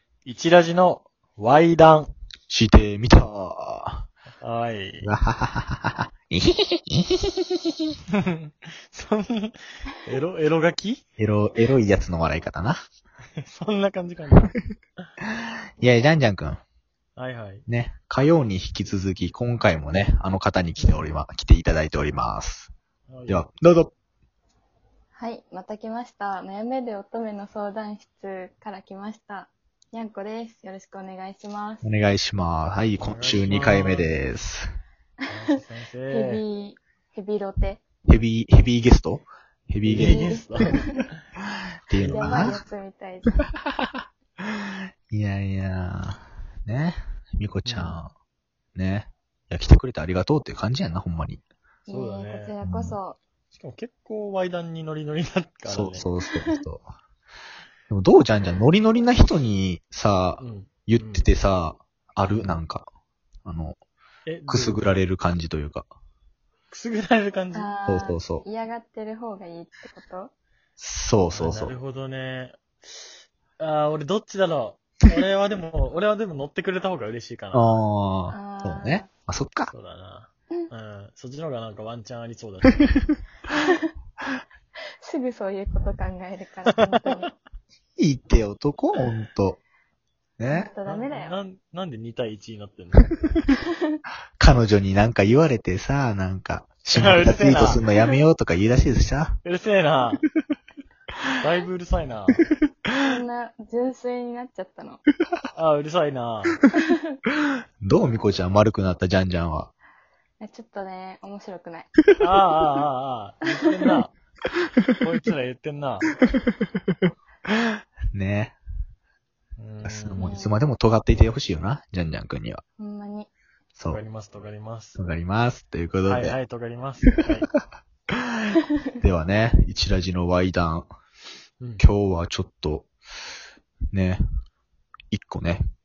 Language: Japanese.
一ラジのワイダン。してみた。わはい。はははは。えへへへ そん、エロ、エロ書き エロ、エロいやつの笑い方な。 そんな感じかな。いや、ジャンジャンくん。はいはい。ね、火曜に引き続き、今回もね、あの方に来ておりま、来ていただいております。では、どうぞ。はい、また来ました。悩めで乙女の相談室から来ました。にゃんこです。よろしくお願いしますお。願いします。はい、今週お願いし2ます回目です。はい。先ヘ生。ビー、ヘビロテ。ヘビー、ヘビーゲストヘビーゲヘスビトーっゲ スト。ていうやのかばいやなつみたい で。いやいや、ね、みこちゃん、ね、いや、来てくれてありがとうっていう感じやんな、ほんまに。そうだねいえいえこちらこそ。しかも結構ワイダンにノリノリだったからね。そうそうそう そう。でもどうじゃんじゃん、ノリノリな人にさう、ん。言っててさ、あるなんか、あの、え、くすぐら。られる感じというか。くすぐられる感じ。あ。そうそうそう嫌がってる方がいいってことそうそうそなるう。ほどね。あー、俺どっちだろう。俺はでも、 俺はでも乗ってくれた方が嬉しいかな。ああ、あーそうね。あ、そっか。そうだな。うんうん。そっちの方がなんかワンチャンありそうだね。すぐそういうこと考えるから、本当に。本いいって男、ほんと。ね。 当ダメだよ。ななんなんで2対1になってんの彼女になんか言われてさ、なんか、下ネタツイートすんのやめようとか言い出しでさ。うるせ えな。だいぶうるさいな。そんな純粋になっちゃったの。あ、うるさ いな。どうみこちゃん丸くなったじゃんじゃんは。いやちょっとね、面白くない。ああ、ああ、ああ。言ってんな。こいつら言ってんな。ね。うもういん。つまでも尖っていてほしいよな、じゃんじゃんくんには。ほんまに。そとかう。ります、とかります。わかります。ということで、はい、はい、とかります。はい。ではね、一ラジのワイダン。うん今日はちょっと、ね、一個ね、